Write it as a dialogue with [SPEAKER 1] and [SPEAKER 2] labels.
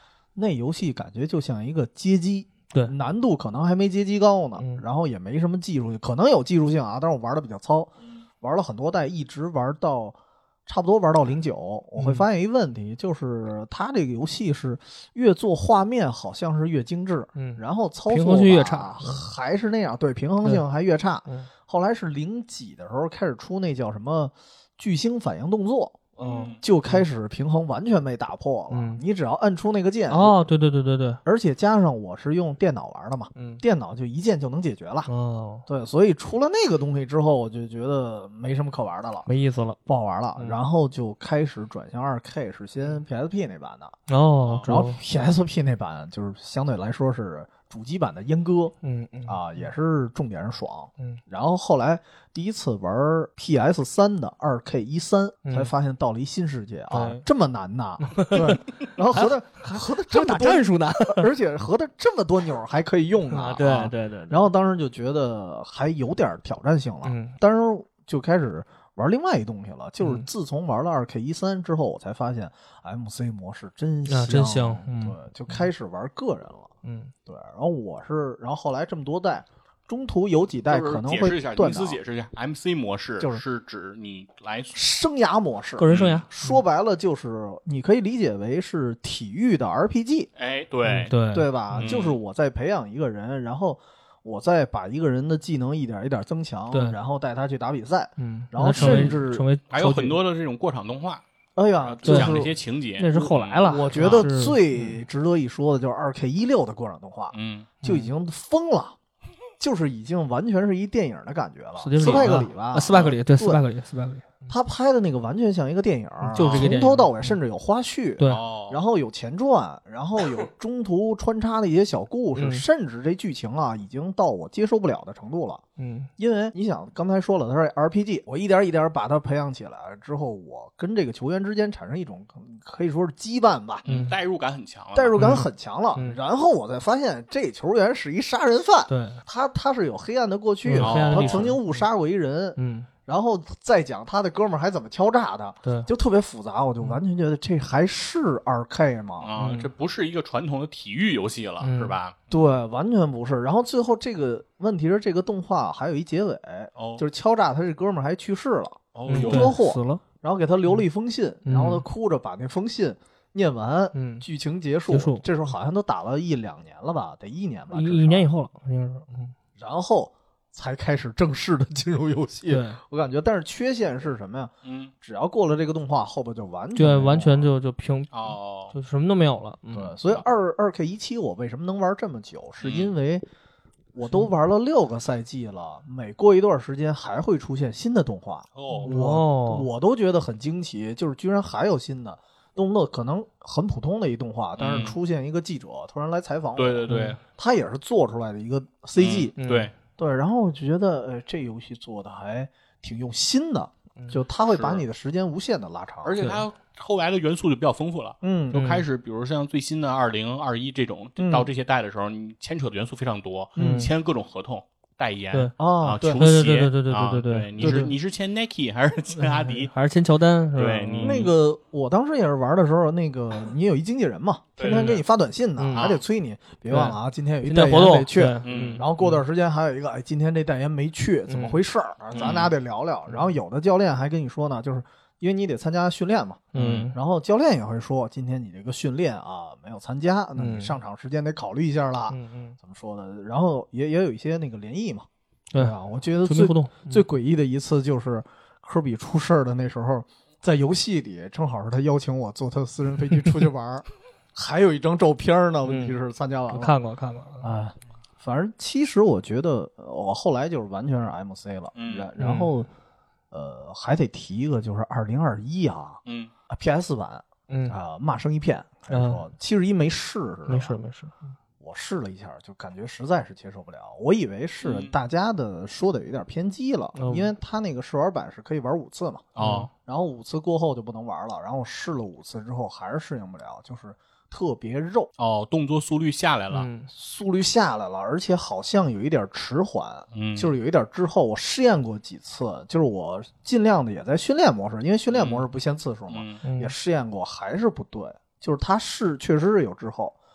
[SPEAKER 1] 那游戏感觉就像一个街机，
[SPEAKER 2] 对
[SPEAKER 1] 难度可能还没街机高呢
[SPEAKER 2] 嗯，
[SPEAKER 1] 然后也没什么技术性，可能有技术性啊，但是我玩的比较糙，
[SPEAKER 2] 嗯
[SPEAKER 1] 玩了很多代，一直玩到。差不多玩到零九，我会
[SPEAKER 2] 嗯
[SPEAKER 1] 发现一问题，就是它这个游戏是越做画面好像是越精致，
[SPEAKER 2] 嗯
[SPEAKER 1] 然后操作
[SPEAKER 2] 平衡性
[SPEAKER 1] 吧
[SPEAKER 2] 越差
[SPEAKER 1] 还是那样，对平衡性还越差。
[SPEAKER 2] 嗯
[SPEAKER 1] 后来是零几的时候开始出那叫什么巨星反应动作，
[SPEAKER 2] 嗯，
[SPEAKER 1] 就开始平衡完全被打破了。
[SPEAKER 2] 嗯
[SPEAKER 1] 你只要按出那个键，
[SPEAKER 2] 哦，对对对对对，
[SPEAKER 1] 而且加上我是用电脑玩的嘛，
[SPEAKER 2] 嗯，
[SPEAKER 1] 电脑就一键就能解决了。
[SPEAKER 2] 哦，
[SPEAKER 1] 对，所以出了那个东西之后，我就觉得没什么可玩的了，
[SPEAKER 2] 没意思了。
[SPEAKER 1] 不好玩了。
[SPEAKER 2] 嗯
[SPEAKER 1] 然后就开始转向二 K，是先 PSP 那版的，
[SPEAKER 2] 哦，知
[SPEAKER 1] 然
[SPEAKER 2] 道
[SPEAKER 1] 后
[SPEAKER 2] 了
[SPEAKER 1] PSP 那版就是相对来说是主机版的阉割
[SPEAKER 2] 嗯嗯，
[SPEAKER 1] 啊，也是重点爽。
[SPEAKER 2] 嗯，
[SPEAKER 1] 然后后来第一次玩 PS 三的二 K 一三，
[SPEAKER 2] 嗯
[SPEAKER 1] 才发现到了一新世界啊
[SPEAKER 2] 对，
[SPEAKER 1] 这么难 呐！对，然后合着合着这
[SPEAKER 2] 这不
[SPEAKER 1] 么
[SPEAKER 2] 打
[SPEAKER 1] 多，
[SPEAKER 2] 战术呢？
[SPEAKER 1] 而且合着这么多钮儿还可以用
[SPEAKER 2] 啊，
[SPEAKER 1] 呢。
[SPEAKER 2] 对
[SPEAKER 1] 啊
[SPEAKER 2] 对对，对
[SPEAKER 1] 然后当时就觉得还有点挑战性了，
[SPEAKER 2] 嗯
[SPEAKER 1] 当时就开始玩另外一东西了。就是
[SPEAKER 2] 嗯
[SPEAKER 1] 自从玩了二 K 一三之后，我才发现 MC 模式真香，
[SPEAKER 2] 啊真香嗯
[SPEAKER 1] 对，就开始玩个人了。
[SPEAKER 2] 嗯，
[SPEAKER 1] 对，然后我是，然后后来这么多代，中途有几代
[SPEAKER 3] 就
[SPEAKER 1] 可
[SPEAKER 3] 是
[SPEAKER 1] 能
[SPEAKER 3] 解释
[SPEAKER 1] 会
[SPEAKER 3] 一下，
[SPEAKER 1] 断
[SPEAKER 3] 你
[SPEAKER 1] 档
[SPEAKER 3] 自。解释一下，MC 模式
[SPEAKER 1] 就是
[SPEAKER 3] 是指你来
[SPEAKER 1] 生涯模式，
[SPEAKER 2] 个人生涯，
[SPEAKER 1] 说白了就是你可以理解为是体育的 RPG，
[SPEAKER 3] 哎，
[SPEAKER 2] 嗯
[SPEAKER 3] 对，
[SPEAKER 2] 对
[SPEAKER 1] 对吧？
[SPEAKER 3] 嗯
[SPEAKER 1] 就是我在培养一个人，然后我再把一个人的技能一点一点增强
[SPEAKER 2] 对，
[SPEAKER 1] 然后带他去打比赛。
[SPEAKER 2] 嗯，
[SPEAKER 1] 然后
[SPEAKER 2] 成为
[SPEAKER 1] 甚至
[SPEAKER 2] 成为
[SPEAKER 3] 还有
[SPEAKER 2] 超
[SPEAKER 3] 很
[SPEAKER 2] 级
[SPEAKER 3] 多的这种过场动画，
[SPEAKER 1] 哎呀
[SPEAKER 3] 啊，
[SPEAKER 1] 就
[SPEAKER 2] 对
[SPEAKER 3] 讲这
[SPEAKER 1] 是
[SPEAKER 3] 些情节，
[SPEAKER 2] 那是后来了，
[SPEAKER 1] 我
[SPEAKER 2] 是
[SPEAKER 1] 觉
[SPEAKER 2] 吧
[SPEAKER 1] 得
[SPEAKER 2] 是嗯
[SPEAKER 1] 最值得一说的就是二 K 一六的过场动画，
[SPEAKER 3] 嗯，
[SPEAKER 1] 就已经疯了，就是已经完全是一电影的感觉了。
[SPEAKER 2] 斯蒂芬
[SPEAKER 1] 派克
[SPEAKER 2] 啊
[SPEAKER 1] 里吧
[SPEAKER 2] 啊，斯派克里，对，
[SPEAKER 1] 对
[SPEAKER 2] 斯派克里，斯派克里，
[SPEAKER 1] 他拍的那个完全像一个电影儿，
[SPEAKER 2] 就是一个电影
[SPEAKER 1] 从头到尾，甚至有花絮，
[SPEAKER 2] 对，
[SPEAKER 3] 哦，
[SPEAKER 1] 然后有前传，然后 有中途穿插的一些小故事，
[SPEAKER 2] 嗯
[SPEAKER 1] 甚至这剧情啊，已经到我接受不了的程度了。
[SPEAKER 2] 嗯
[SPEAKER 1] 因为你想，刚才说了，他是 RPG，我一点一点把他培养起来之后，我跟这个球员之间产生一种可以说是羁绊吧，
[SPEAKER 2] 嗯，
[SPEAKER 3] 代入感很强了，
[SPEAKER 1] 代入感很强了。
[SPEAKER 2] 嗯
[SPEAKER 1] 然后我才发现，这球员是一杀人犯，
[SPEAKER 2] 对，
[SPEAKER 1] 他他是有黑暗的过去，
[SPEAKER 2] 嗯黑暗的
[SPEAKER 1] 他
[SPEAKER 2] 历史
[SPEAKER 1] 曾经误杀过一人，
[SPEAKER 2] 嗯
[SPEAKER 1] 然后再讲他的哥们儿还怎么敲诈他，
[SPEAKER 2] 对，
[SPEAKER 1] 就特别复杂，我就完全觉得这还是二 K 吗？
[SPEAKER 3] 啊
[SPEAKER 2] 嗯，
[SPEAKER 3] 这不是一个传统的体育游戏了，
[SPEAKER 2] 嗯
[SPEAKER 3] 是吧？
[SPEAKER 1] 对，完全不是。然后最后这个问题是，这个动画还有一结尾，
[SPEAKER 3] 哦，
[SPEAKER 1] 就是敲诈他这哥们儿还去世了，
[SPEAKER 3] 哦
[SPEAKER 2] 嗯
[SPEAKER 3] 有
[SPEAKER 2] 对
[SPEAKER 1] 车祸
[SPEAKER 2] 死了，
[SPEAKER 1] 然后给他留了一封信，
[SPEAKER 2] 嗯
[SPEAKER 1] 然后他哭着把那封信念完，
[SPEAKER 2] 嗯，
[SPEAKER 1] 剧情结束。
[SPEAKER 2] 结束
[SPEAKER 1] 这时候好像都打了一两年了吧，得一年吧，
[SPEAKER 2] 一一年以
[SPEAKER 1] 后，
[SPEAKER 2] 后了，应该是，嗯，
[SPEAKER 1] 然后才开始正式的进入游戏。
[SPEAKER 2] 对，
[SPEAKER 1] 我感觉，但是缺陷是什么呀？
[SPEAKER 3] 嗯，
[SPEAKER 1] 只要过了这个动画，后边就完全
[SPEAKER 2] 就完全
[SPEAKER 1] 没有了。
[SPEAKER 2] 就就平，
[SPEAKER 3] 哦，
[SPEAKER 2] 就什么都没有了，嗯
[SPEAKER 1] 对，所以二二 K 一七我为什么能玩这么久，是
[SPEAKER 3] 嗯
[SPEAKER 1] 因为我都
[SPEAKER 2] 嗯
[SPEAKER 1] 玩了六个赛季了，每过一段时间还会出现新的动画，
[SPEAKER 3] 哦，
[SPEAKER 2] 哦
[SPEAKER 1] 我我都觉得很惊奇，就是居然还有新的，动不动可能很普通的一动画，但是
[SPEAKER 3] 嗯
[SPEAKER 1] 出现一个记者突然来采访我，
[SPEAKER 3] 对对对
[SPEAKER 1] 他也是做出来的一个 CG，、
[SPEAKER 2] 嗯
[SPEAKER 3] 对，
[SPEAKER 1] 对，然后我就觉得呃这游戏做的还挺用心的，
[SPEAKER 2] 嗯
[SPEAKER 1] 就他会把
[SPEAKER 3] 是
[SPEAKER 1] 你的时间无限的拉长，
[SPEAKER 3] 而且它后来的元素就比较丰富了。
[SPEAKER 1] 嗯
[SPEAKER 3] 就开始，比如像最新的二零二一这种
[SPEAKER 1] 嗯，
[SPEAKER 3] 到这些代的时候，你牵扯的元素非常多，
[SPEAKER 1] 嗯
[SPEAKER 3] 签各种合同、代言
[SPEAKER 2] 对
[SPEAKER 1] 啊
[SPEAKER 3] 啊、球鞋，
[SPEAKER 1] 对
[SPEAKER 2] 对对对对对
[SPEAKER 3] 啊
[SPEAKER 2] 对
[SPEAKER 3] 对
[SPEAKER 2] 对对
[SPEAKER 3] 你
[SPEAKER 1] 对
[SPEAKER 3] 是
[SPEAKER 1] 对
[SPEAKER 3] 你是签 Nike 还是签阿 迪？
[SPEAKER 2] 还是签乔丹，是吧嗯
[SPEAKER 3] 对你
[SPEAKER 1] 那个我当时也是玩的时候，那 个你有一经纪人嘛，
[SPEAKER 3] 对
[SPEAKER 1] 天天给你发短信
[SPEAKER 2] 嗯
[SPEAKER 1] 呢，还得催你，别忘了啊，今天有一
[SPEAKER 2] 今
[SPEAKER 1] 代
[SPEAKER 2] 天活
[SPEAKER 1] 言
[SPEAKER 2] 动
[SPEAKER 1] 没去。
[SPEAKER 2] 对
[SPEAKER 3] 嗯
[SPEAKER 1] 然后过段时间还有一个，哎，今天这代言没去，
[SPEAKER 2] 嗯
[SPEAKER 1] 怎么回事儿？咱俩得聊聊。然后有的教练还跟你说呢，就是因为你得参加训练嘛，
[SPEAKER 2] 嗯
[SPEAKER 1] 然后教练也会说，今天你这个训练啊没有参加，那
[SPEAKER 2] 嗯
[SPEAKER 1] 你上场时间得考虑一下啦。
[SPEAKER 2] 嗯嗯，
[SPEAKER 1] 怎么说呢？然后也也有一些那个联谊嘛，
[SPEAKER 2] 对
[SPEAKER 1] 啊，我觉得
[SPEAKER 2] 球
[SPEAKER 1] 最
[SPEAKER 2] 迷互动
[SPEAKER 1] 最诡异的一次就是科比出事儿的那时候，在游戏里正好是他邀请我坐他的私人飞机出去玩 儿，还有一张照片儿呢。
[SPEAKER 2] 嗯
[SPEAKER 1] 问题是参加完
[SPEAKER 2] 我
[SPEAKER 1] 了，
[SPEAKER 2] 看啊过看过，
[SPEAKER 1] 哎，反正其实我觉得呃我后来就是完全是 MC 了，
[SPEAKER 3] 嗯
[SPEAKER 1] 然然后呃还得提一个就是二零二一啊
[SPEAKER 3] 嗯，
[SPEAKER 1] ，PS 版
[SPEAKER 2] 嗯，
[SPEAKER 1] 啊骂声一片，可以说七十一没试是吧
[SPEAKER 2] 没事没事，嗯
[SPEAKER 1] 我试了一下，就感觉实在是接受不了。我以为是
[SPEAKER 3] 嗯
[SPEAKER 1] 大家的说的有点偏激了，
[SPEAKER 2] 嗯
[SPEAKER 1] 因为他那个试玩版是可以玩五次嘛，
[SPEAKER 3] 哦，
[SPEAKER 1] 然后五次过后就不能玩了。然后我试了五次之后还是适应不了，就是特别肉，
[SPEAKER 3] 哦，动作速率下来了，
[SPEAKER 2] 嗯
[SPEAKER 1] 速率下来了，而且好像有一点迟缓，
[SPEAKER 3] 嗯，
[SPEAKER 1] 就是有一点滞后。我试验过几次，就是我尽量的也在训练模式，因为训练模式不限次数嘛，
[SPEAKER 3] 嗯
[SPEAKER 2] 嗯
[SPEAKER 1] 也试验过，还是不对。就是它是确实是有滞后，